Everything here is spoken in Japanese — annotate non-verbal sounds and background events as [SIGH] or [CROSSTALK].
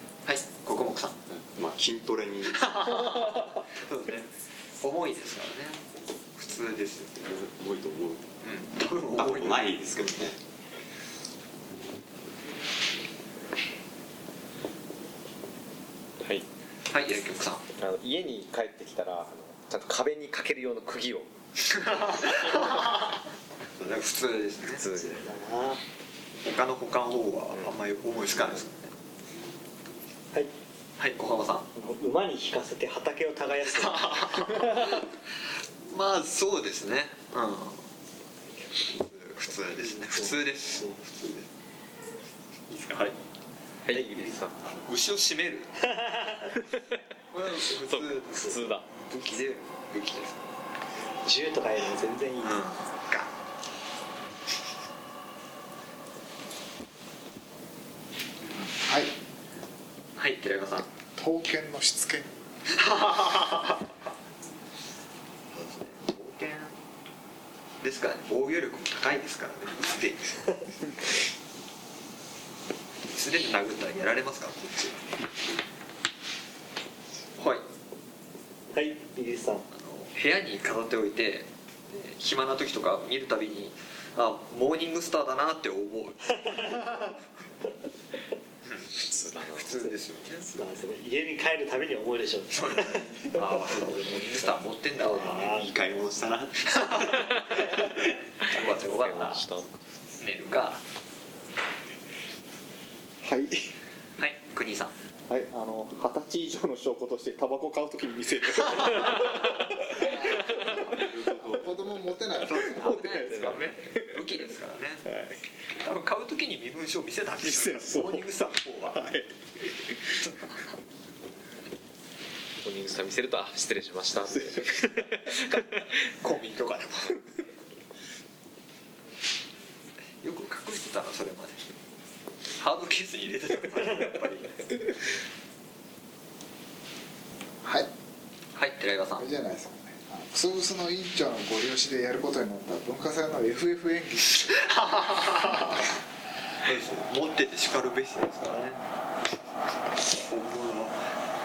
はいここもさんまあ筋トレにそうですね重いですからね普通ですよ多いと思ううん多分多重い分ないですけどねはいはい薬局さんあの家に帰ってきたらあのちゃんと壁にかける用の釘をそうだから普通ですね普通でだ他なの保管方法はあんまり思いつかないですもんねはいはい小浜さん馬に引かせて畑を耕すまあそうですねうん普通ですね普通です普通ですいいですかはいはいイギリスさん牛を締めるこれは普そう通普通だ武器で武器です銃とかよりも全然いいうんですかはいはい寺山さん刀剣のしつけ冒険ですからね防御力も高いですからねすでにすでに殴ったらやられますからこっちははいはいイギリスさんあの部屋に飾っておいてで暇な時とか見るたびにあモーニングスターだなって思う普通だな普通ですよねまあそれ家に帰るたびに思うでしょうああそうだ俺モーニングスター持ってんだわあいい買い物したなよかったよかった下寝るかはいはい国井さんはいあの二十歳以上の証拠としてタバコ買うときに見 [LAUGHS] せる子供持てない持ってないですかからね武器ですからね多分買う時に身分証見せたんですよ見せるそうモーニングスターの方ははいモーニングスター見せるとあ失礼し [LAUGHS] ましたってコンビニとかでもよく隠してたなそれまでハードケースに入れてたからやっぱりはいはい寺岩さんあれじゃないですかねあのクソブスの委員長のご利用しでやることになった文化祭の FF 演技持っててしかるべしですからね本物